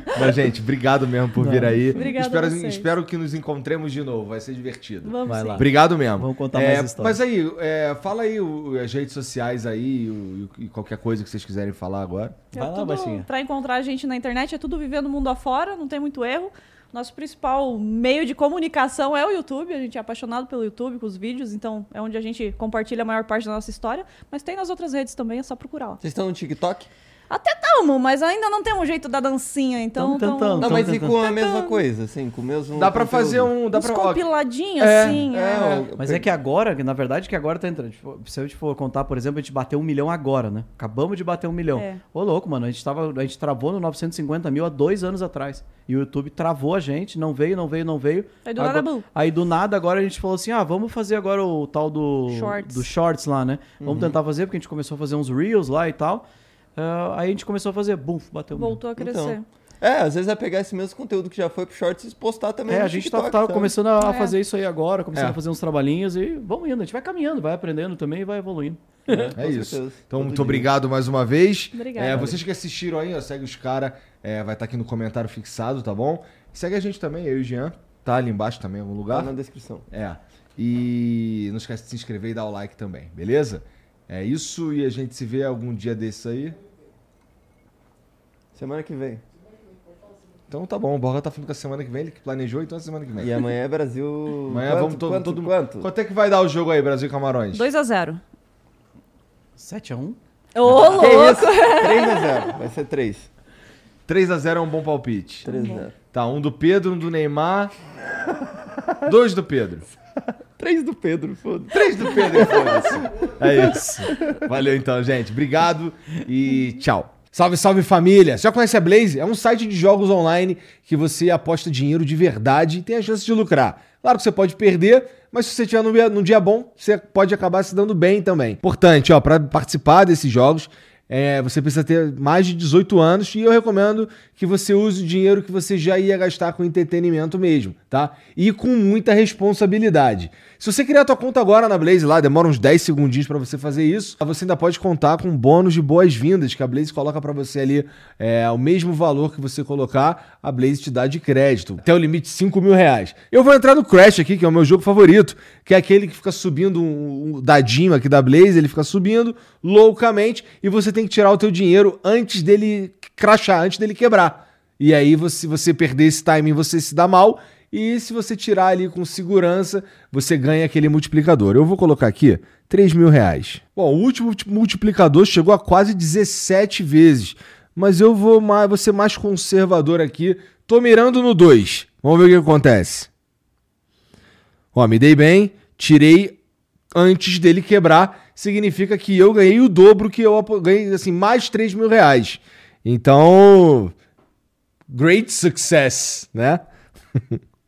Mas, gente, obrigado mesmo por vir aí. Obrigada a espero, vocês. espero que nos encontremos de novo, vai ser divertido. Vamos Vai sim. lá. Obrigado mesmo. Vamos contar É, mais histórias. Mas aí, é, fala aí o- as redes sociais aí o- e qualquer coisa que vocês quiserem falar agora. É Vai lá, tudo, baixinha. Pra encontrar a gente na internet é tudo vivendo o mundo afora, não tem muito erro. Nosso principal meio de comunicação é o YouTube. A gente é apaixonado pelo YouTube, com os vídeos, então é onde a gente compartilha a maior parte da nossa história. Mas tem nas outras redes também, é só procurar. Vocês estão no TikTok? Até tamo, mas ainda não tem um jeito da dancinha, então. Tamo tentando. Não, mas e com a mesma coisa, assim, com o mesmo Dá pra conteúdo? fazer um. Dá Uns pra, ó, compiladinhos, É, assim. É, é. Mas é que agora, que na verdade, que agora tá entrando. Tipo, se eu te for contar, por exemplo, a gente bateu um milhão agora, né? Acabamos de bater um milhão. É. Ô, louco, mano. A gente, tava, a gente travou no 950 mil há dois anos atrás. E o YouTube travou a gente, não veio, não veio, não veio. Aí do agora, nada, aí do nada, agora a gente falou assim: ah, vamos fazer agora o tal do Shorts. do shorts lá, né? Uhum. Vamos tentar fazer, porque a gente começou a fazer uns reels lá e tal. Ah, aí a gente começou a fazer, bum, bateu. Voltou a crescer. Então. É, às vezes é pegar esse mesmo conteúdo que já foi pro Shorts e postar também É, no a gente tá, TikTok, tá sabe? começando a É. fazer isso aí agora, começando É. a fazer uns trabalhinhos e vamos indo. A gente vai caminhando, vai aprendendo também e vai evoluindo. É, isso. Então, Todo muito dia. obrigado mais uma vez. Obrigada. É, vocês que assistiram aí, ó, segue os caras. É, vai estar tá aqui no comentário fixado, tá bom? Segue a gente também, eu e o Jean. Tá ali embaixo também, em algum lugar. Tá na descrição. É. E não esquece de se inscrever e dar o like também, beleza? É isso e a gente se vê algum dia desse aí. Semana que vem. Então tá bom, o Borga tá falando que a semana que vem, ele que planejou, então é semana que vem. E amanhã é Brasil. Amanhã quanto, vamos todo, quanto, todo quanto? Quanto é que vai dar o jogo aí, Brasil e Camarões? 2x0. 7x1? Ô, louco! 3x0. Vai ser 3. 3x0 é um bom palpite. 3x0. Tá, um do Pedro, um do Neymar. Dois do Pedro. Três do Pedro, foda-se. Três do Pedro, foda-se. É isso. Valeu então, gente. Obrigado e tchau. Salve, salve família! Você já conhece a Blaze? É um site de jogos online que você aposta dinheiro de verdade e tem a chance de lucrar. Claro que você pode perder, mas se você tiver num dia bom, você pode acabar se dando bem também. Importante, ó, para participar desses jogos, é, você precisa ter mais de 18 anos e eu recomendo que você use o dinheiro que você já ia gastar com entretenimento mesmo, tá? E com muita responsabilidade. Se você criar tua conta agora na Blaze lá, demora uns 10 segundinhos para você fazer isso, você ainda pode contar com bônus de boas-vindas que a Blaze coloca para você ali é, o mesmo valor que você colocar, a Blaze te dá de crédito, até o limite de 5 mil reais. Eu vou entrar no Crash aqui, que é o meu jogo favorito, que é aquele que fica subindo um, um dadinho aqui da Blaze, ele fica subindo loucamente e você tem que tirar o teu dinheiro antes dele crachar, antes dele quebrar. E aí, se você perder esse timing, você se dá mal e se você tirar ali com segurança, você ganha aquele multiplicador. Eu vou colocar aqui 3 mil reais. Bom, o último multiplicador chegou a quase 17 vezes. Mas eu vou, mais, vou ser mais conservador aqui. Tô mirando no 2. Vamos ver o que acontece. Ó, me dei bem. Tirei antes dele quebrar. Significa que eu ganhei o dobro que eu ganhei, assim, mais 3 mil reais. Então, great success, né?